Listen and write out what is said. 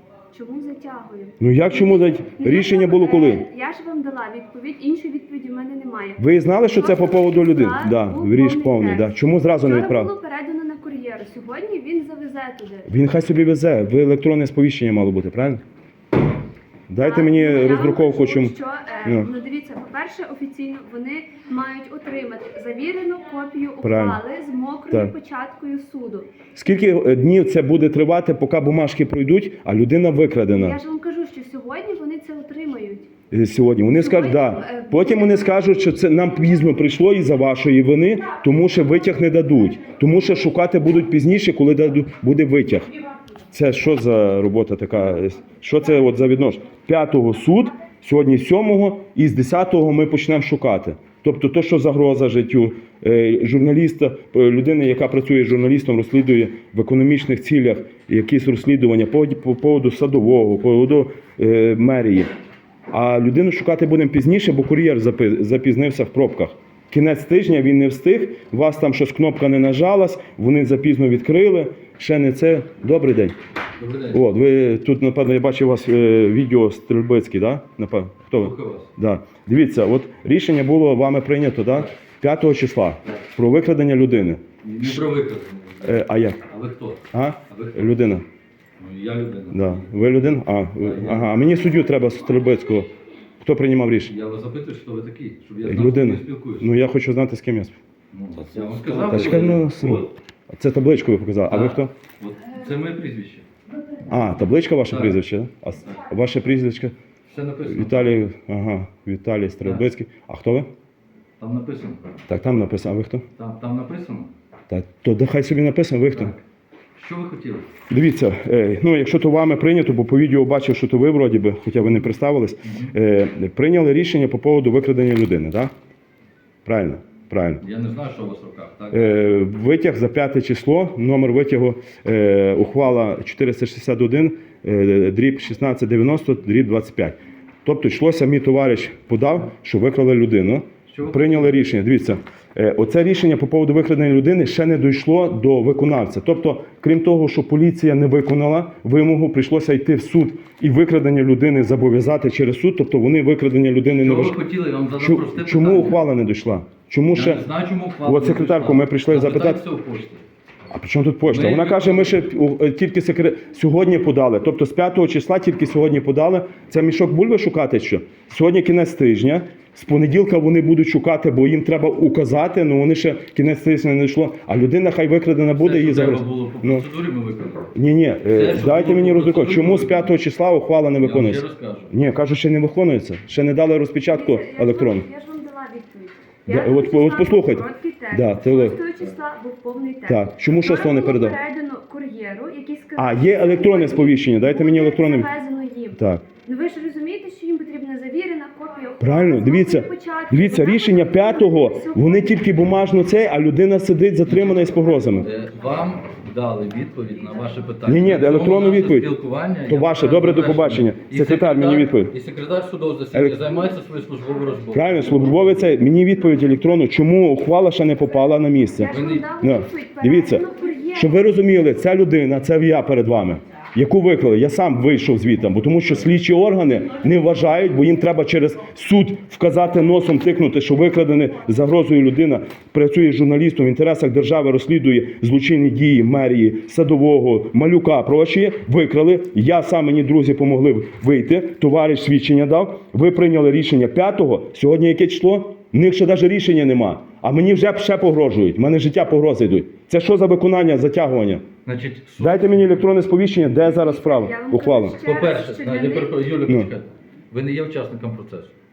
Чому затягую? Ну як чому дать? Ну, Рішення було коли? е, Я ж вам дала відповідь, іншої відповіді в мене немає. Ви знали, що це по поводу людини? Да, ріж повний. Да. Чому зразу не Вчора відправили? було передано на кур'єр. Сьогодні він завезе туди. Він хай собі везе. Ви електронне сповіщення мало бути, правильно? Дайте мені я вам роздруковку, кажу, чому. Що, е, Ну. ну. дивіться, по-перше, офіційно вони мають отримати завірену копію Правильно. ухвали з мокрою Так. початкою суду. Скільки е, днів це буде тривати, поки бумажки пройдуть, а людина викрадена Я ж вам кажу, що сьогодні вони це отримають. е, сьогодні? Вони скажуть, Сьогодні, да. е, Потім вони скажуть, що це нам пізно прийшло із за вашої вини, тому що витяг не дадуть. Тому що шукати будуть пізніше, коли даду- буде витяг. Це що за робота така? Що це от за відношення? П'ятого суд, сьогодні сьомого, і з десятого ми почнемо шукати. Тобто, то, що загроза життю е, журналіста, людина, людини, яка працює журналістом, розслідує в економічних цілях якісь розслідування по, по поводу садового, по поводу е, мерії. А людину шукати будемо пізніше, бо кур'єр запізнився в пробках. Кінець тижня він не встиг, у вас там щось кнопка не нажалась, вони запізно відкрили. Ще не це. Добрий день. Добрий день. От, ви тут, напевно, я бачив у вас е, відео Стрельбицький, да? Напевно. Хто ви? Слухаю вас. Да. Дивіться, от рішення було вами прийнято, да? 5 числа про викрадення людини. Не про викрадення. Е, а як? А ви хто? А? А ви хто? Людина. Ну, я людина. Да. Ви людина? А, ви- ага. а мені суддю треба Стрельбицького. Хто приймав рішення? Я вас запитую, що ви такий, щоб я знав, Людина. спілкуюся. Ну я хочу знати, з ким я спілкуюся. Ну, я вам сказав. Та що чекай, ви- ну, От. Це табличку ви показали. А ви Так. хто? от, Це моє прізвище. А, табличка ваше Так. прізвище, да? А с- ваше прізвище? Все написано. Віталій, ага, Віталій Стрельбицький. А хто ви? Там написано. Так, там написано, а ви хто? Там, там написано. Так, то нехай собі написано, ви хто? Так. Що ви хотіли? Дивіться, е, ну якщо то вами прийнято, бо по відео бачив, що то ви вроді би, хоча ви не представились, е, прийняли рішення по поводу викрадення людини, так? Правильно, правильно. Я не знаю, що у вас в руках. Так? Е, Витяг за п'яте число, номер витягу е, ухвала 461, е, дріб 1690, дріб 25. Тобто йшлося, мій товариш подав, що викрали людину. Що ви Прийняли рішення. Дивіться, оце рішення по поводу викрадення людини ще не дійшло до виконавця. Тобто, крім того, що поліція не виконала вимогу, прийшлося йти в суд і викрадення людини зобов'язати через суд. Тобто вони викрадення людини не Що хотіли? Вам задати Чому питання. ухвала не дійшла? Чому Я ще не знаю, чому ухвала. От секретарку ми прийшли запитати. А при чому тут пошта? Ми- Вона каже, ми ще у- е, тільки секре... сьогодні подали. Тобто з 5 числа тільки сьогодні подали. Це мішок бульби шукати що? Сьогодні кінець тижня. З понеділка вони будуть шукати, бо їм треба указати, але вони ще кінець тижня не йшло. А людина хай викрадена буде її що треба загрозить. було по Ну. процедурі, ми виконали. Ні, ні, Все, що дайте було мені по роздрукувати. процедурі, Чому з ми 5 числа ухвала не Я вам ще виконується? розкажу. Ні, кажуть, ще не виконується. Ще не дали розпечатку Я електронну. Я ж вам дала відповідь. Да, П'ятого от- от послухайте. Текст, Да, це ви. шостого числа був повний текст. Так, чому 6 не передав? передано кур'єру, який сказав... А, є електронне сповіщення. Дайте мені електронне. завезено їм. Так. Ну ви ж розумієте, що їм потрібна завірена копія. Правильно, дивіться, початку. дивіться, рішення п'ятого, вони тільки бумажно це, а людина сидить затримана із погрозами. Е, Вам дали відповідь на ваше питання. Ні, ні, цьому електронну відповідь. спілкування, То я ваше, добре, до побачення. І Секретар, мені відповідь. І секретар судового засідання займається своєю службовою розбором. Правильно, службовець, це, мені відповідь електронну, чому ухвала ще не попала на місце. Я ж вам дала Ну, відповідь, дивіться, передано кур'єру. щоб ви розуміли, ця людина, це я перед вами. Яку виклали, я сам вийшов звідти, бо тому що слідчі органи не вважають, бо їм треба через суд вказати носом, тикнути, що викрадене загрозою людина працює журналістом в інтересах держави, розслідує злочинні дії мерії, садового, малюка, прочі. Викрали. Я сам мені друзі помогли вийти. Товариш свідчення дав. Ви прийняли рішення п'ятого. Сьогодні яке число? В них ще навіть рішення нема. А мені вже ще погрожують. У мене життя погрози йдуть. Це що за виконання, затягування? Значить, суд, Дайте мені електронне сповіщення, де зараз справа, Я вам ухвала. кажу ще раз, по-перше, що на- для я них- перепрошую, Юля, Ну. почекайте. Ви не є учасником процесу.